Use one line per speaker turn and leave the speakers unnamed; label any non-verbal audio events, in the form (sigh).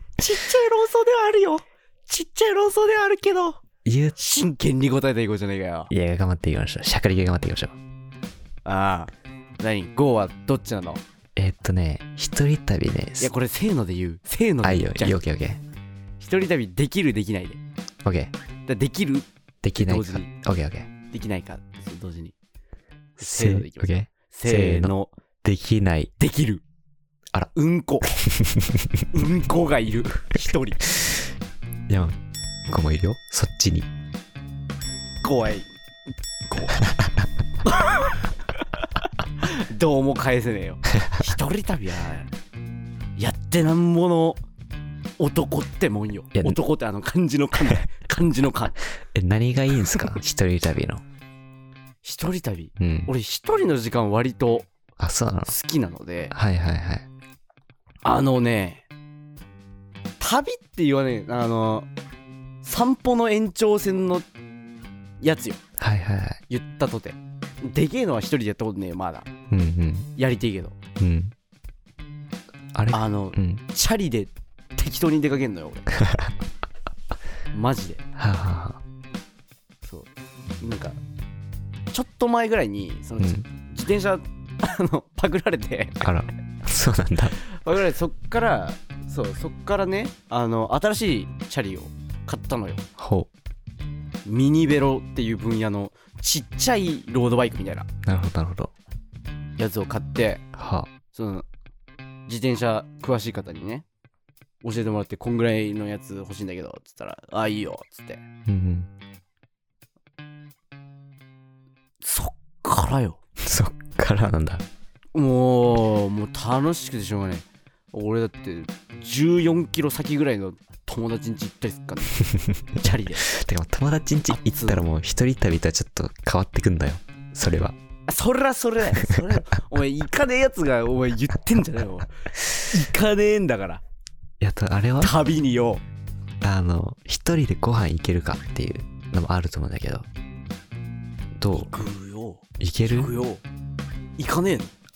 ちっちゃい論争ではあるよ。ちっちゃい論争ではあるけど、
言う、
真剣に答えていこうじゃねえかよ。
いや、頑張っていきましょう。しゃくりで頑張っていきましょう。
ああ。何 ?5 はどっちなの
えーっとね、一人旅ね、
いや、これ、せーので言う。せーの
あ、
で
いい
言
よ
っ、ちゃ
いいよ、
う
オッケーオッケー。
一人旅できる、できないで。だか
オッケー。
らできる、
できない
同時
か。オ
に
ッケーオッケー。
できないか、同時に。
せ
せ
ー
ー
の
ので
でい
い
き
き
ま
ますすせーの、
よ。できない。
できる。
あら、
うんこ。うんこがいる。一人。
いや、子もいるよ。そっちに。
怖い。怖いどうも返せねえよ。一人旅は、やってなんぼの男ってもんよ
いや。
男ってあの漢字の漢ね漢字の漢。
え、何がいい
(laughs)
んすか一人旅の。
一人旅。
うん。
俺一人の時間割と
あ、そうなの
好きなので、
はいはいはい。
あのね、旅って言わねえ、あの、散歩の延長線のやつよ。
はいはいはい。
言ったとて。でけえのは一人でやったことねえよ、まだ。
うんうん。
やりてえけど。
うん。あれ
あの
う、ん。
チャリで適当に出かけんのよ (laughs) 俺マジで
はあ、はあはあ、
そうなんかちょっと前ぐらいにその、
う
自
ん。
自転車 (laughs) あのパクられて
あら、そうなんだ。
パクられてそっからそうそっからねあの新しいチャリを買ったのよ
ほ
ミニベロっていう分野のちっちゃいロードバイクみたいな
う。なるほどなるほど。
やつを買って
はあ。
その自転車詳しい方にね教えてもらってこんぐらいのやつ欲しいんだけどっつったら「ああいいよ」っつって
うんうん。 (laughs)
そっからよ
そっからなんだ。
もうもう楽しくてしょうがない俺だって14キロ先ぐらいの友達ん家行ったりすっから、ね、チャリで
てか、友達ん家行ったらもう一人旅とはちょっと変わってくんだよ。それは。
あそらそれそれお前行かねえやつがお前言ってんじゃないよお前行かねえんだから
いやっと、あれは
旅によ
あの、一人でご飯行けるかっていうのもあると思うんだけど。どう
行くよ
行け
行く
る
よ行かねえの